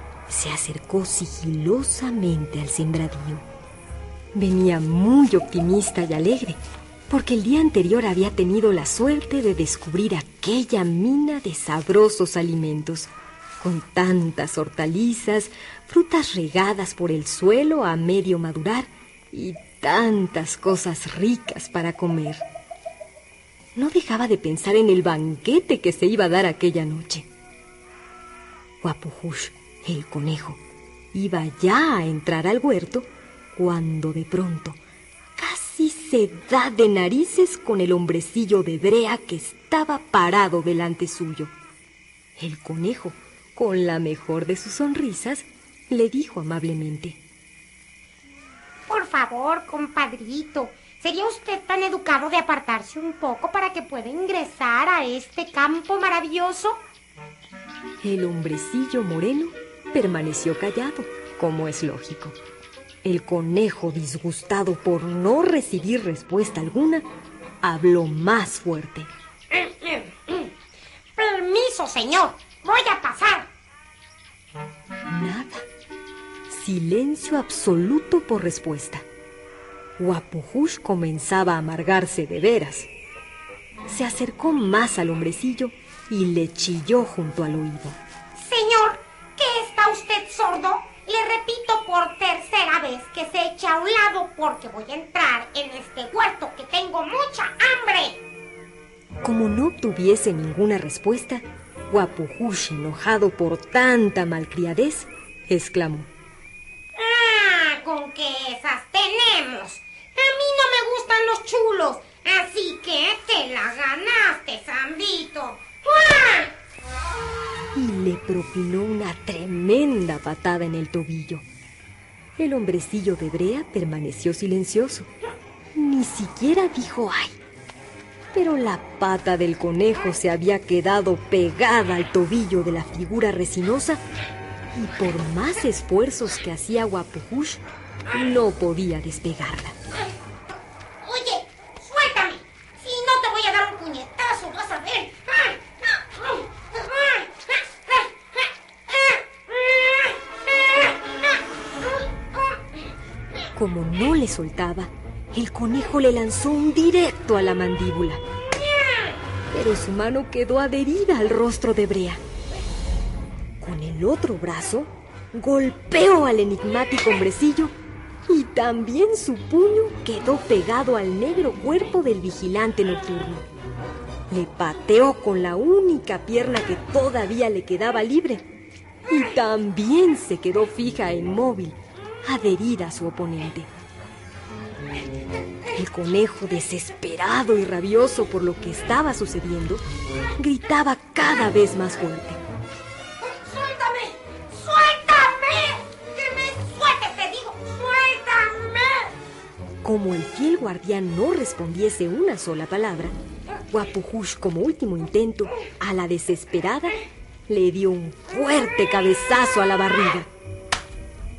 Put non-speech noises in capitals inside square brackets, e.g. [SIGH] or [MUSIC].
se acercó sigilosamente al sembradío. Venía muy optimista y alegre, porque el día anterior había tenido la suerte de descubrir aquella mina de sabrosos alimentos, con tantas hortalizas, frutas regadas por el suelo a medio madurar y tantas cosas ricas para comer. No dejaba de pensar en el banquete que se iba a dar aquella noche. Guapujush, el conejo, iba ya a entrar al huerto cuando de pronto casi se da de narices con el hombrecillo de brea que estaba parado delante suyo. El conejo, con la mejor de sus sonrisas, le dijo amablemente por favor, compadrito, ¿sería usted tan educado de apartarse un poco para que pueda ingresar a este campo maravilloso? El hombrecillo moreno permaneció callado, como es lógico. El conejo, disgustado por no recibir respuesta alguna, habló más fuerte. [CLEARS THROAT] Permiso, señor. Voy a pasar. Nada. Silencio absoluto por respuesta. Guapujush comenzaba a amargarse de veras. Se acercó más al hombrecillo y le chilló junto al oído. Señor, ¿qué está usted sordo? Le repito por tercera vez que se eche a un lado porque voy a entrar en este huerto que tengo mucha hambre. Como no obtuviese ninguna respuesta, Guapujush, enojado por tanta malcriadez, exclamó con que Así que te la ganaste, Zambito. ¡Uah! Y le propinó una tremenda patada en el tobillo. El hombrecillo de Brea permaneció silencioso. Ni siquiera dijo ay. Pero la pata del conejo se había quedado pegada al tobillo de la figura resinosa y por más esfuerzos que hacía Guapujush, no podía despegarla. Soltaba, el conejo le lanzó un directo a la mandíbula. Pero su mano quedó adherida al rostro de Brea. Con el otro brazo, golpeó al enigmático hombrecillo y también su puño quedó pegado al negro cuerpo del vigilante nocturno. Le pateó con la única pierna que todavía le quedaba libre y también se quedó fija e inmóvil, adherida a su oponente. El conejo, desesperado y rabioso por lo que estaba sucediendo, gritaba cada vez más fuerte. ¡Suéltame! ¡Suéltame! ¡Que me sueltes, te digo! ¡Suéltame! Como el fiel guardián no respondiese una sola palabra, Guapujush, como último intento, a la desesperada, le dio un fuerte cabezazo a la barriga.